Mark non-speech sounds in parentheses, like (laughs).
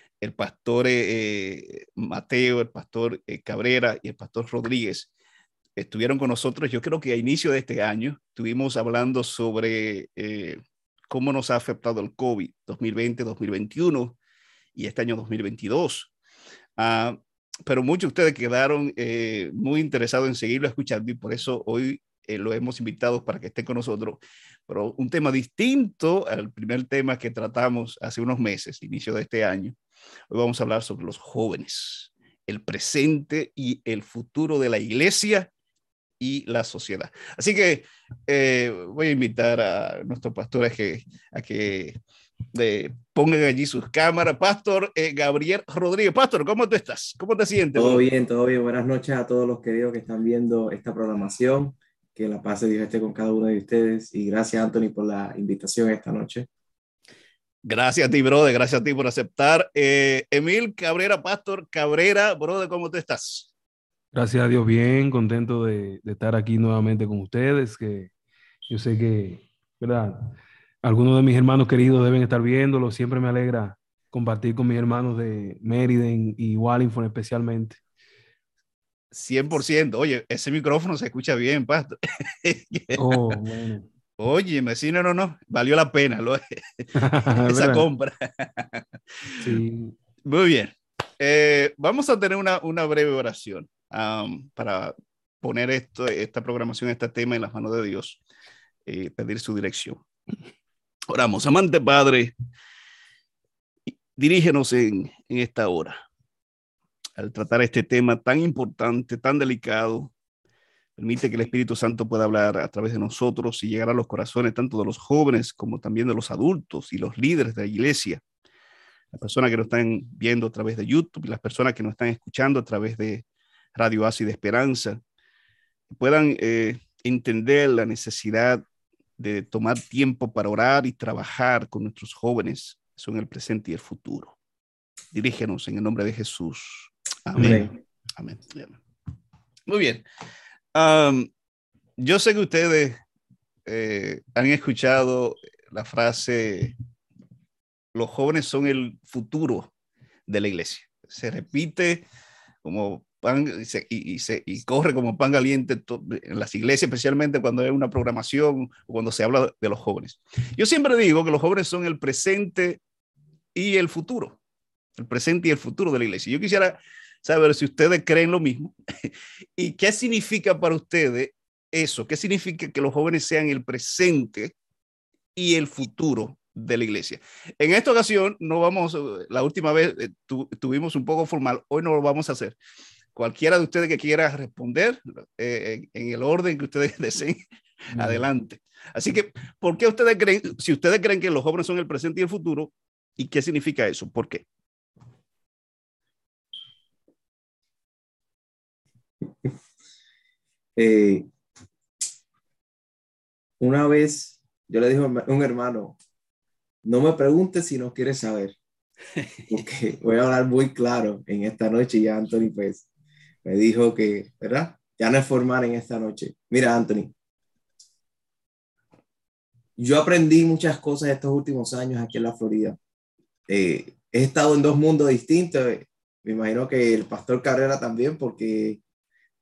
El pastor eh, Mateo, el pastor eh, Cabrera y el pastor Rodríguez estuvieron con nosotros. Yo creo que a inicio de este año estuvimos hablando sobre cómo nos ha afectado el COVID 2020, 2021 y este año 2022. Ah, pero muchos de ustedes quedaron eh, muy interesados en seguirlo escuchando y por eso hoy eh, lo hemos invitado para que esté con nosotros. Pero un tema distinto al primer tema que tratamos hace unos meses, inicio de este año. Hoy vamos a hablar sobre los jóvenes, el presente y el futuro de la iglesia y la sociedad. Así que eh, voy a invitar a nuestro pastor a que, a que de, pongan allí sus cámaras. Pastor eh, Gabriel Rodríguez. Pastor, ¿cómo tú estás? ¿Cómo te sientes? Todo bien, todo bien. Buenas noches a todos los queridos que están viendo esta programación. Que la paz de Dios esté con cada uno de ustedes. Y gracias, Anthony, por la invitación esta noche. Gracias a ti, brother. Gracias a ti por aceptar. Eh, Emil Cabrera, Pastor Cabrera, brother, ¿cómo tú estás? Gracias a Dios, bien, contento de, de estar aquí nuevamente con ustedes, que yo sé que, ¿verdad? Algunos de mis hermanos queridos deben estar viéndolo. Siempre me alegra compartir con mis hermanos de Meriden y Wallingford especialmente. 100%. Oye, ese micrófono se escucha bien, Pastor. (laughs) Oh, bueno. Oye, sí, no, no, no, valió la pena (laughs) (laughs) esa compra. sí. Muy bien. Eh, vamos a tener una, una breve oración um, para poner esto, esta programación, este tema en las manos de Dios, y eh, pedir su dirección. Oramos, amante Padre, dirígenos en, esta hora al tratar este tema tan importante, tan delicado. Permite que el Espíritu Santo pueda hablar a través de nosotros y llegar a los corazones tanto de los jóvenes como también de los adultos y los líderes de la iglesia. Las personas que nos están viendo a través de YouTube y las personas que nos están escuchando a través de Radio de Esperanza, puedan eh, entender la necesidad de tomar tiempo para orar y trabajar con nuestros jóvenes, son el presente y el futuro. Dirígenos en el nombre de Jesús. Amén. Amén. Muy bien. yo sé que ustedes eh, han escuchado la frase, los jóvenes son el futuro de la iglesia. Se repite como pan y, se, y, corre como pan caliente en las iglesias, especialmente cuando hay una programación o cuando se habla de los jóvenes. Yo siempre digo que los jóvenes son el presente y el futuro, el presente y el futuro de la iglesia. Yo quisiera saber si ustedes creen lo mismo (laughs) y qué significa para ustedes eso, qué significa que los jóvenes sean el presente y el futuro de la iglesia. En esta ocasión no vamos, la última vez eh, tuvimos un poco formal, hoy no lo vamos a hacer cualquiera de ustedes que quiera responder eh, en, el orden que ustedes (laughs) deseen, adelante. Así que, ¿por qué ustedes creen, si ustedes creen que los jóvenes son el presente y el futuro, y qué significa eso? ¿Por qué? Eh, una vez yo le dije a un hermano, no me preguntes si no quieres saber, (laughs) porque voy a hablar muy claro en esta noche ya Anthony pues me dijo que, ¿verdad? Ya no es formal en esta noche. Mira, Anthony, yo aprendí muchas cosas estos últimos años aquí en la Florida. Eh, he estado en dos mundos distintos. Me imagino que el pastor Carrera también, porque